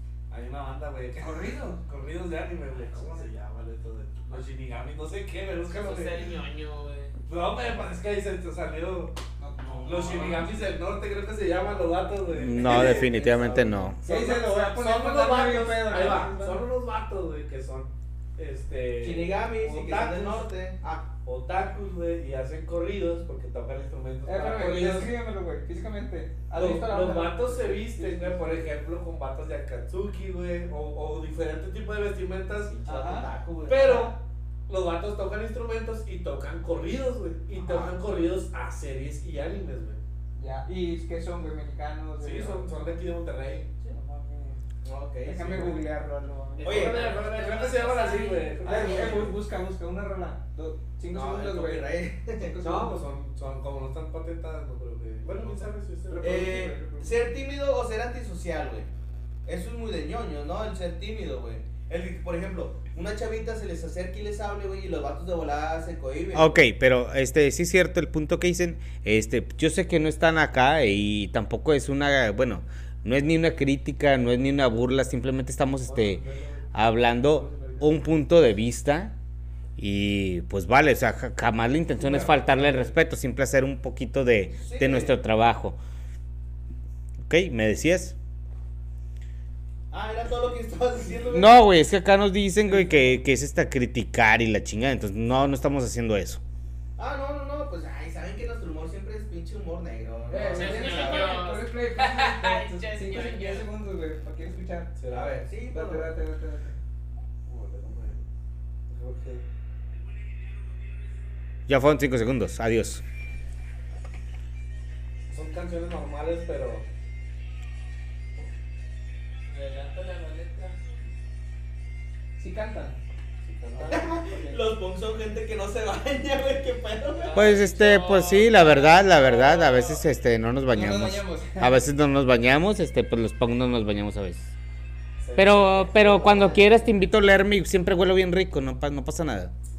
Hay una banda, güey. Corridos, corridos de anime, güey. ¿Cómo se llama el esto de los shinigami? No sé qué, me búscalo, Eso es el güey. ñoño, güey. No, me parece que ahí se te salió. No, Los shinigamis del norte, creo que se llaman los vatos, güey. No, definitivamente no. Son, Sí, se lo voy a poner son para unos darle vatos, pedo, ahí ¿no? va, son unos vatos, güey, que son, este... Shinigami, y que son otakus. del norte. Ah, otakus, güey, y hacen corridos porque tocan instrumentos Eh, para pero, güey, corridos. descríbemelo, güey, físicamente. ¿Has Los, visto la los banda? vatos se visten, güey, por ejemplo, con batas de Akatsuki, güey, o, o diferente tipo de vestimentas. Ajá. otaku, güey. Pero los vatos tocan instrumentos y tocan corridos, güey, y tocan corridos a series y animes, güey. Ya, ¿y qué son, güey? Mexicanos. Sí, güey? son, son de aquí de Monterrey. No mames. Ok, Déjame sí, güey. googlearlo, no. mames. Oye, creo que se llaman así, güey. Ay, eh, bu- busca, busca una rola. Do- cinco No, el segundos, güey. copyright. Cinco No, segundos. pues son, son como no están patentadas, no creo que. Bueno, quién sabe si es el- Eh, ser tímido o ser antisocial, güey. Eso es muy de ñoño, ¿no? El ser tímido, güey. El que, por ejemplo, una chavita se les acerca y les hable, güey, y los vatos de volada se cohiben. Ok, pero este sí es cierto el punto que dicen. Este, yo sé que no están acá y tampoco es una, bueno, no es ni una crítica, no es ni una burla, simplemente estamos este hablando un punto de vista y pues vale, o sea, ja- jamás la intención es faltarle el respeto, simple hacer un poquito de, Sí. de nuestro trabajo. Ok, ¿me decías? Ah, era todo lo que estabas diciendo, güey. No, güey, es que acá nos dicen, güey, que, que es esta criticar y la chingada, entonces no, no estamos haciendo eso. Ah, no, no, no, pues, ay, saben que nuestro humor siempre es pinche humor negro. pues, ¿no? Eh, Sí, güey, sí, tienes sí, que a sí. ver, poner- poner play, play, play, cinco se- diez Ay, ya, ya. segundos, güey, para que escuchar. Será, A ver, sí, Date, pero... date, date, date. Ya fueron cinco segundos, adiós. Son canciones normales, pero. Adelanta la maleta. Sí cantan. Sí, Los punks son gente que no se baña, güey, qué pedo, güey. Pues este, pues sí, la verdad, la verdad, a veces este no nos No nos bañamos. bañamos. A veces no nos bañamos, este, pues los pongo no nos bañamos a veces. Pero, pero cuando quieras te invito a leerme y siempre huelo bien rico, no, pa- no pasa nada.